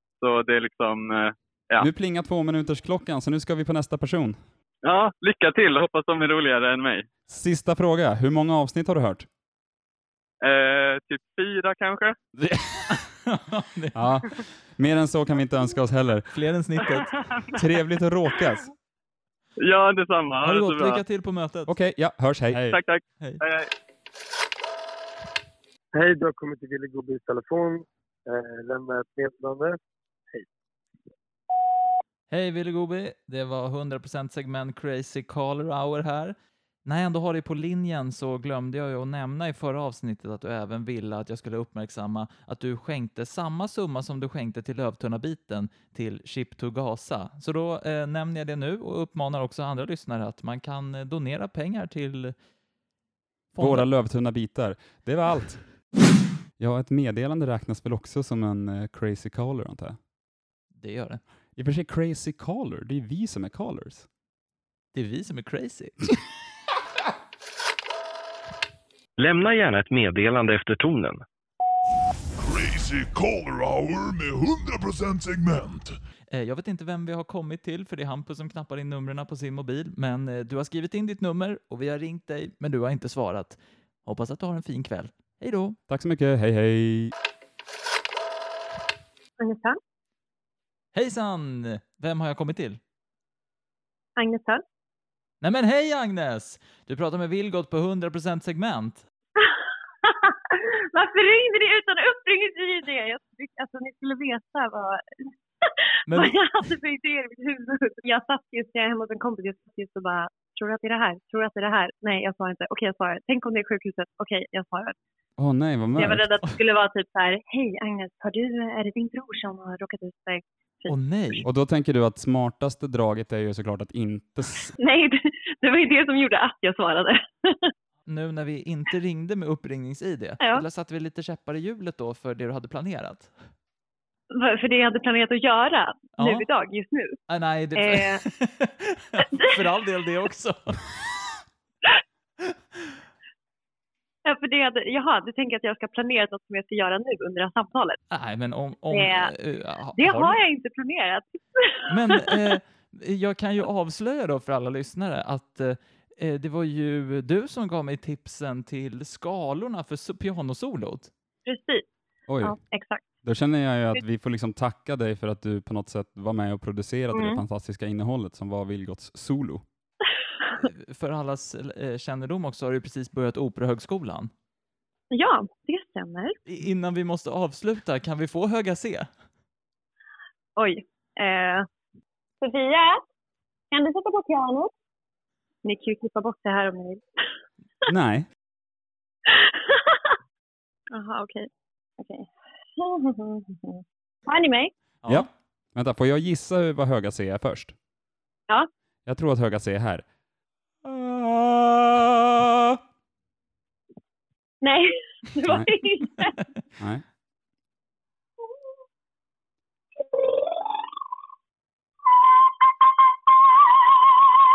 Så det är liksom, eh, Ja. Nu plingar två minuters klockan så nu ska vi på nästa person. ja, lycka till! Hoppas de är roligare än mig. Sista fråga, hur många avsnitt har du hört? Eh, typ fyra kanske? Det är Ja, mer än så kan vi inte önska oss heller. Fler än snittet. Trevligt att råkas. ja, detsamma. Ha det så gott, bra. lycka till på mötet. Okej, ja, hörs, hej. Tack, tack. Hej. Hej, hej. Hej, du har kommit till Ville Gobbys telefon. Eh, lämna ett meddelande. Hej Ville Gobi, det var 100% segment Crazy Caller Hour här. När jag ändå har dig på linjen så glömde jag ju att nämna i förra avsnittet att du även ville att jag skulle uppmärksamma att du skänkte samma summa som du skänkte till Lövtunna-biten till Ship to Gaza. Så då eh, nämner jag det nu och uppmanar också andra lyssnare att man kan eh, donera pengar till fonden. Våra lövtunna bitar. Det var allt. Ja, ett meddelande räknas väl också som en eh, crazy caller antar jag. Det gör det. I och för sig crazy caller, det är vi som är callers. Det är vi som är crazy. Lämna gärna ett meddelande efter tonen. Crazy Caller Hour med 100% segment. Eh, Jag vet inte vem vi har kommit till, för det är Hampus som knappar in numren på sin mobil. Men eh, du har skrivit in ditt nummer och vi har ringt dig, men du har inte svarat. Hoppas att du har en fin kväll. Hej då! Tack så mycket, hej hej. Agnetall. Hejsan! Vem har jag kommit till? Agnetall. Nej men hej Agnes! Du pratar med Vilgot på 100% segment. Varför ringde ni utan uppringningsid? Jag tyckte alltså, ni skulle veta vad, Men, vad jag hade för idéer i mitt huvud. Jag satt just, jag är hemma hos en kompis, jag satt just och bara Tror du att det är det här? Tror du att det är det här? Nej, jag svarar inte. Okej, jag svarar. Tänk om det är sjukhuset? Okej, jag svarar. Åh nej, vad Jag var mörkt. rädd att det skulle vara typ så här. Hej Agnes, har du, är det din bror som har råkat ut för... åh nej! Och då tänker du att smartaste draget är ju såklart att inte... s- Nej, det, det var ju det som gjorde att jag svarade. Nu när vi inte ringde med uppringnings-id, Ja. då satte vi lite käppar i hjulet då för det du hade planerat. För för det jag hade planerat att göra Ja. nu idag, just nu. Ah, nej, det... Eh. för all del det också. Ja, för det jag hade, jaha, du tänker att jag ska planera något som jag ska göra nu under det här samtalet? Nej, men om... om Det- eh, ha- Det du- har jag inte planerat. Men eh, jag kan ju avslöja då för alla lyssnare att eh, eh, det var ju du som gav mig tipsen till skalorna för so- pianosolot. Precis, Oj, ja, exakt. då känner jag ju att vi får liksom tacka dig för att du på något sätt var med och producerade det Mm. fantastiska innehållet som var Vilgots solo. Eh, För allas eh, kännedom också har du precis börjat Operahögskolan. Ja, det stämmer. I- Innan vi måste avsluta, kan vi få höga C? Oj. Eh, Sofia, kan du sätta på pianot? Ni kan ju klippa bort det här om ni vill. nej. Jaha, okej. Okej. Hör ni mig? Ja. Vänta, får jag gissa hur- vad höga C är först? Ja. Jag tror att höga C är här. Nej, det var Nej. inte. Nej.